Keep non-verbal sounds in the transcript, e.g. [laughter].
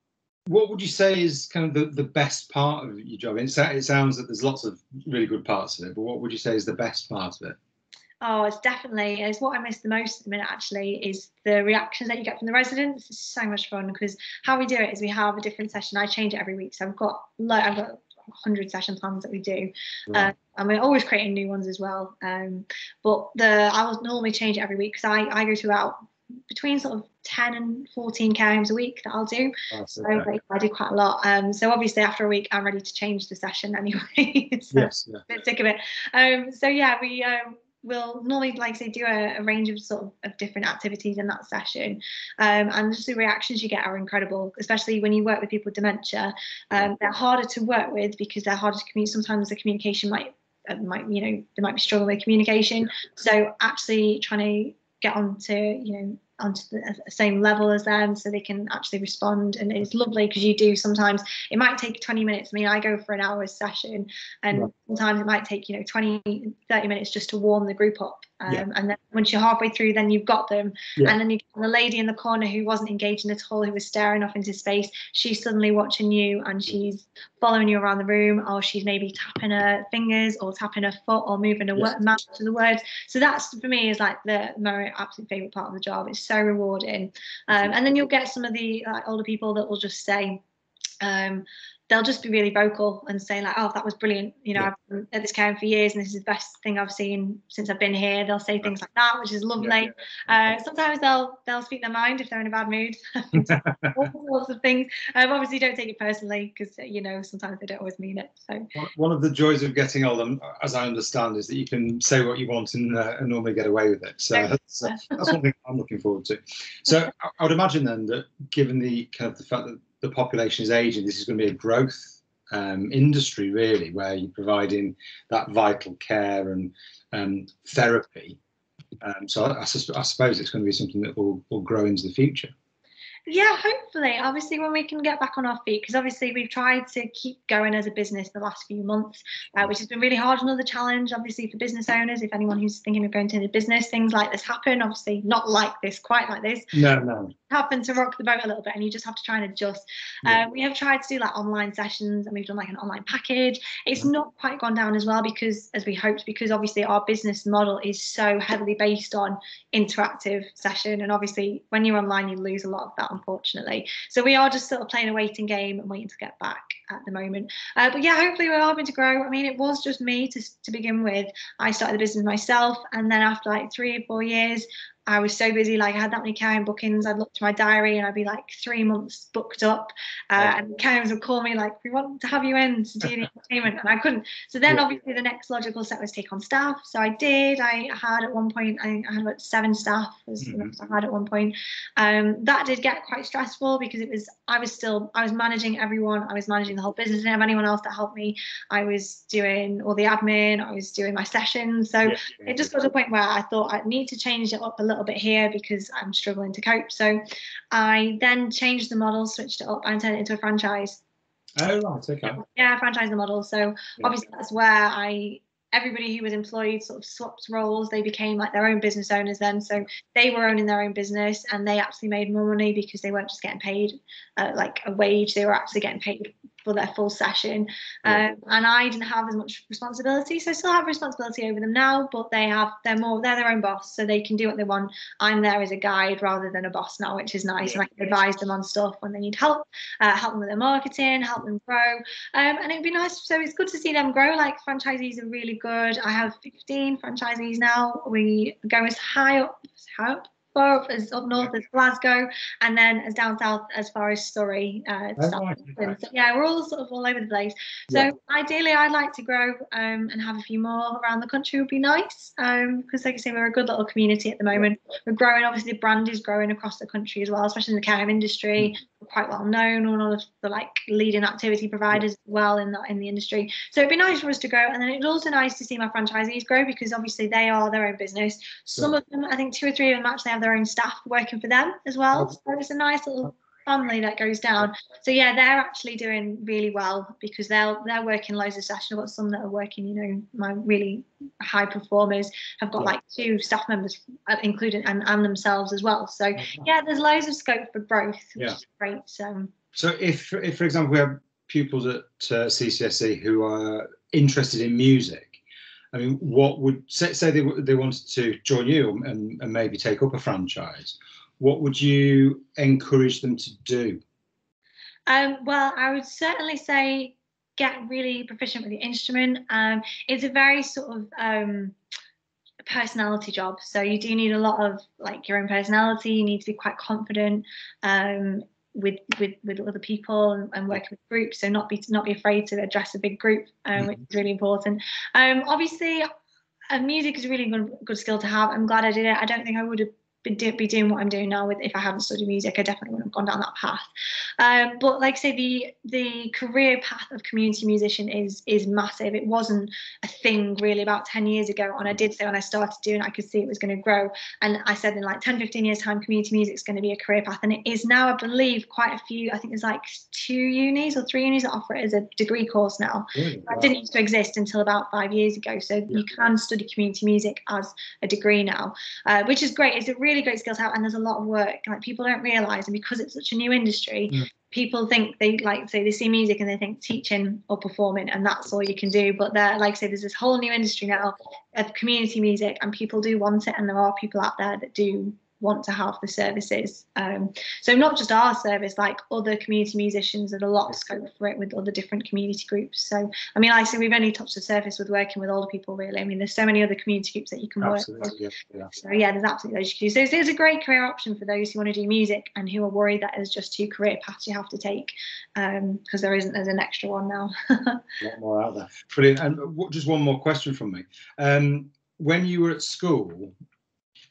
what would you say is kind of the, the best part of your job? It, it sounds that there's lots of really good parts of it, but what would you say is the best part of it? Oh, it's definitely it's what I miss the most at the minute. Actually, is the reactions that you get from the residents. It's so much fun because how we do it is we have a different session. I change it every week, so I've got like I've got hundred session plans that we do, right. uh, and we're always creating new ones as well. Um, but the I will normally change it every week because I I go to about between sort of 10 and 14 care homes a week that I'll do. Oh, so okay. I do quite a lot. Um, so obviously after a week, I'm ready to change the session [laughs] anyway. [laughs] so yes, yeah. a bit sick of it. Um, so yeah, we um, we'll normally, like I say, do a, a, range of sort of, of different activities in that session. Um, and just the reactions you get are incredible, especially when you work with people with dementia. Um, they're harder to work with because they're harder to communicate. Sometimes the communication might, uh, might, you know, they might be struggling with communication. So actually trying to get on to, you know, onto the same level as them so they can actually respond and it's lovely because you do sometimes it might take 20 minutes i mean i go for an hour's session and right. sometimes it might take you know 20 30 minutes just to warm the group up um, yeah. And then once you're halfway through, then you've got them. Yeah. And then you the lady in the corner who wasn't engaging at all, who was staring off into space. She's suddenly watching you and she's following you around the room, or she's maybe tapping her fingers or tapping her foot or moving a yes. mouth to the words. So that's for me is like the my absolute favorite part of the job. It's so rewarding. Um, and then you'll get some of the like, older people that will just say, um, they'll just be really vocal and say like, "Oh, that was brilliant." You know, yeah. I've been at this camp for years, and this is the best thing I've seen since I've been here. They'll say things like that, which is lovely. Yeah. Uh, sometimes they'll they'll speak their mind if they're in a bad mood. [laughs] [laughs] All sorts of things. Um, obviously, don't take it personally because you know sometimes they don't always mean it. So one of the joys of getting older, as I understand, is that you can say what you want and, uh, and normally get away with it. So that's, uh, that's one thing I'm looking forward to. So I would imagine then that given the kind of the fact that the population is aging, this is going to be a growth um, industry, really, where you're providing that vital care and um, therapy. Um, so I, I, suppose it's going to be something that will, will grow into the future. Yeah, hopefully. Obviously, when we can get back on our feet, because obviously we've tried to keep going as a business the last few months, uh, which has been really hard. Another challenge, obviously, for business owners. If anyone who's thinking of going into the business, things like this happen. Obviously, not like this, quite like this. No, no. Happen to rock the boat a little bit, and you just have to try and adjust. Yeah. Um, we have tried to do like online sessions, and we've done like an online package. It's not quite gone down as well because, as we hoped, because obviously our business model is so heavily based on interactive session, and obviously when you're online, you lose a lot of that unfortunately. So we are just sort of playing a waiting game and waiting to get back at the moment. Uh, but yeah, hopefully we're hoping to grow. I mean, it was just me to, to begin with. I started the business myself, and then after like three or four years, I was so busy, like I had that many carrying bookings. I'd look to my diary and I'd be like three months booked up. Uh, and carriers would call me like, we want to have you in to do the entertainment. And I couldn't. So then yeah. obviously the next logical step was take on staff. So I did. I had at one point, I, I had about seven staff was mm-hmm. I had at one point. Um, that did get quite stressful because it was, I was still, I was managing everyone. I was managing the whole business. I didn't have anyone else to help me. I was doing all the admin. I was doing my sessions. So yeah, it just got to a point where I thought I need to change it up a little bit here because I'm struggling to cope. So I then changed the model, switched it up, and turned it into a franchise. Oh right, okay. Yeah, franchise the model. So yeah. obviously that's where I everybody who was employed sort of swapped roles. They became like their own business owners then. So they were owning their own business and they actually made more money because they weren't just getting paid uh, like a wage. They were actually getting paid for their full session. Um, and I didn't have as much responsibility, so I still have responsibility over them now, but they have they're more they're their own boss, so they can do what they want. I'm there as a guide rather than a boss now, which is nice, and I can advise them on stuff when they need help, uh, help them with their marketing, help them grow, um, and it'd be nice. So it's good to see them grow. Like franchisees are really good. I have 15 franchisees now. We go as high up, high up far up as up north as Glasgow, and then as down south as far as Surrey. Uh, so, yeah, we're all sort of all over the place. So yeah. ideally, I'd like to grow um, and have a few more around the country would be nice. Um, because like I say, we're a good little community at the moment. We're growing. Obviously, the brand is growing across the country as well, especially in the care industry. Quite well known on all of the like leading activity providers well in that in the industry. So it'd be nice for us to grow, and then it's also nice to see my franchisees grow because obviously they are their own business. Some of them, I think, two or three of them actually have their own staff working for them as well. So it's a nice little family that goes down. So yeah, they're actually doing really well because they're they're working loads of sessions. I've got some that are working, you know, my really high performers have got like two staff members uh, included and, and themselves as well. So yeah, there's loads of scope for growth, which yeah. is great. So so if if for example we have pupils at uh, CCSC who are interested in music I mean, what would say, say they, they wanted to join you and, and maybe take up a franchise? What would you encourage them to do? Um, well, I would certainly say get really proficient with the instrument. Um, it's a very sort of um, personality job, so you do need a lot of like your own personality. You need to be quite confident. Um, with with with other people and, and, working with groups so not be not be afraid to address a big group um, which is really important um obviously and music is a really good, good skill to have. I'm glad I did it. I don't think I would have be, doing what I'm doing now with if I hadn't studied music I definitely wouldn't have gone down that path. Um, but like I say the the career path of community musician is is massive. It wasn't a thing really about 10 years ago and I did say when I started doing it, I could see it was going to grow. And I said in like 10 15 years time community music is going to be a career path. And it is now I believe quite a few I think there's like two unis or three unis that offer it as a degree course now. Really? that didn't used to exist until about five years ago. So Yeah. you can study community music as a degree now uh, which is great. It's a really great skill to have, and there's a lot of work. Like people don't realise, and because it's such a new industry, Mm. people think they like say they see music and they think teaching or performing, and that's all you can do. But there, like I say, there's this whole new industry now of community music, and people do want it, and there are people out there that do want to have the services. Um, so not just our service, like other community musicians, there's a lot of scope for it with other different community groups. So I mean, like I say, we've only touched the surface with working with older people, really. I mean, there's so many other community groups that you can work with. Yeah, yeah. So yeah, there's absolutely loads you can do. So it's, it's a great career option for those who want to do music and who are worried that there's just two career paths you have to take, because there isn't. There's an extra one now. [laughs] A lot more out there. Brilliant. And just one more question from me. Um, when you were at school,